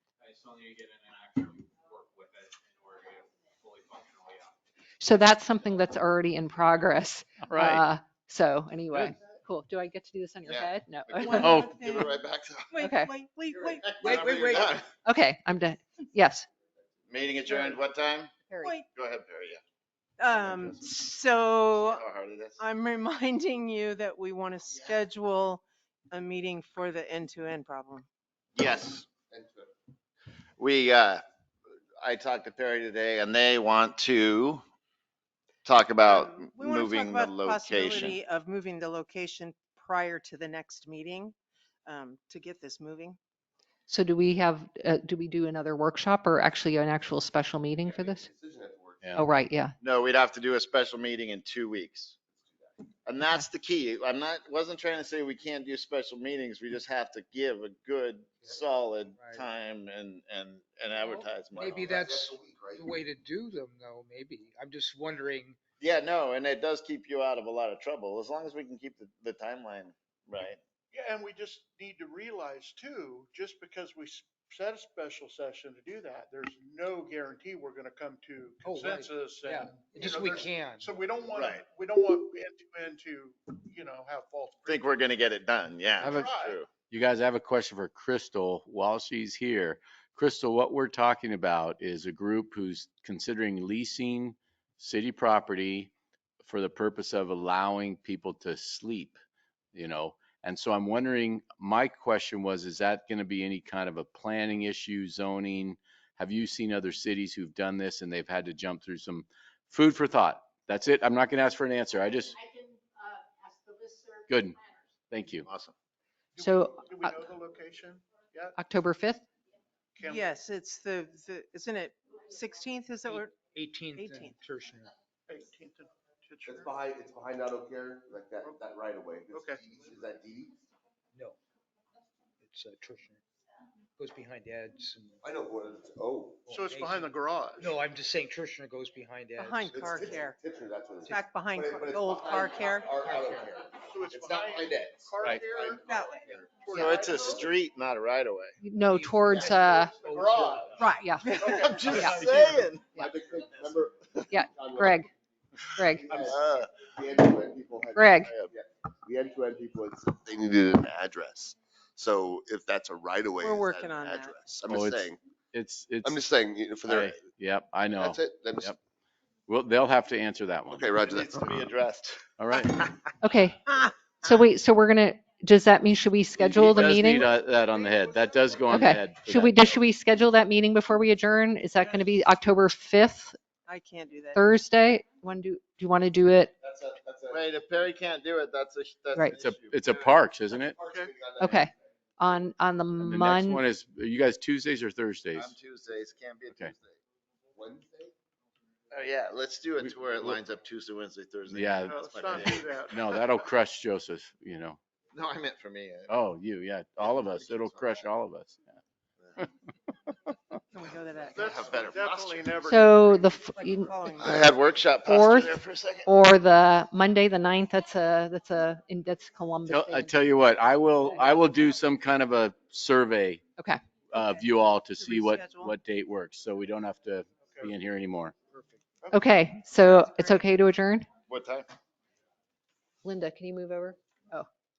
I still need to get in and actually work with it in order to get it fully functional, yeah. so that's something that's already in progress. Right. Uh, So anyway, cool. Do I get to do this on your Yeah. head? No. One Oh. Give it right back to. Wait, Okay. wait, wait, Give it wait, right back wait, whenever wait, you're wait, done. Okay, I'm done. Yes. Meeting adjourned, what time? Harry. wait. Go ahead, Barry, yeah. Um, Joseph. so How hard it is. I'm reminding you that we want to schedule a meeting for the end-to-end problem. Yes. We, uh, I talked to Perry today and they want to talk about Um, we wanna talk moving the about location. possibility Of moving the location prior to the next meeting, um, to get this moving. So do we have, uh, do we do another workshop or actually an actual special meeting for this? Yeah. Oh, right, yeah. No, we'd have to do a special meeting in two weeks. And that's the key. I'm not, wasn't trying to say we can't do special meetings. We just have to give a good, solid Right. time and, and, and Well, advertisement. Maybe that's the way to do them though, maybe. I'm just wondering, Yeah, no, and it does keep you out of a lot of trouble, as long as we can keep the, the timeline right. Yeah, and we just need to realize too, just because we s- set a special session to do that, there's no guarantee we're going to come to Oh, right. consensus Yeah. and. you just know, we there's- can. So we don't want, to. Right. we don't want end to end to, you know, have false. Think we're gonna get it done, yeah. Have a- True. You guys, I have a question for Crystal while she's here. Crystal, what we're talking about is a group who's considering leasing city property for the purpose of allowing people to sleep, you know? And so I'm wondering, my question was, is that going to be any kind of a planning issue, zoning? Have you seen other cities who've done this and they've had to jump through some food for thought? That's it. I'm not going to ask for an answer. I just, I can uh, ask the listserv. Good. thank you. Awesome. Do we- So, Do we know uh, the location yet? October 5th? Can we- Yes, it's the, the, isn't it sixteenth? Is that what? eighteenth and 18th. Tertiary. 18th and It's Titcher? behind, it's behind Auto Care, like that, that right away. Okay. Is that D? No. It's uh, Tertiary. Goes behind Ed's. and- I know, but it's, oh. So it's behind the garage. No, I'm just saying Tertiary goes behind Ed's. Behind it's car Titchener- care, Titchener, that's what it is. back behind But it- car- but the it's old car behind care. Our Auto Care. So it's It's not behind behind Ed's. car Right. care? That way. towards So it's a Idaho? street, not a right away. No, towards, uh, Garage. right, yeah, I'm just Yeah. saying. I think- remember- Yeah, John, Greg, Greg, we had, Uh, The end-to-end people had. Greg. The end-to-end people, had said they needed an address. So if that's a right away. We're is that working an on that. address? I'm Oh, just it's- saying, It's, it's. I'm just saying, you know, for their, I- Yep, I know. that's it. I'm just- Yep. Well, they'll have to answer that one. Okay, It Roger that. needs to be addressed. All right. okay. So wait, so we're gonna, does that mean, should we schedule the He does meeting? need, uh, That on the head. That does go on the Okay. head. for Should we, that. does- should we schedule that meeting before we adjourn? Is that gonna be October 5th, I can't do that. Thursday? When do, do you want to do it? That's a, that's a. Wait, if Perry can't do it, that's a, that's Right. an It's a, issue. it's a parks, isn't it? Okay, on, on the And the next Mon, one is, are you guys Tuesdays or On Thursdays? Tuesdays, can't be a Okay. Tuesday. Wednesday? Oh, yeah, let's do We- it to where it we- lines up Tuesday, Wednesday, Thursday. Yeah, No, That's let's my not idea. do that. no, that'll crush Joseph, you know. No, I meant for me. I- Oh, you, yeah, all of us. It'll crush all of us. Can we go to that? That's Have better definitely posture. never. so the, f- Like you- following I had workshop posture Fourth. there for a second. or the Monday, the 9th, that's a, that's a, in- that's Columbus Tell- uh, I Day. tell you what, I will, I will do some kind of a survey Okay. of you all to To see what, reschedule. what date works. So we don't have to be in here anymore. Perfect. Okay, so it's okay to adjourn? What time? Linda, can you move over? Oh.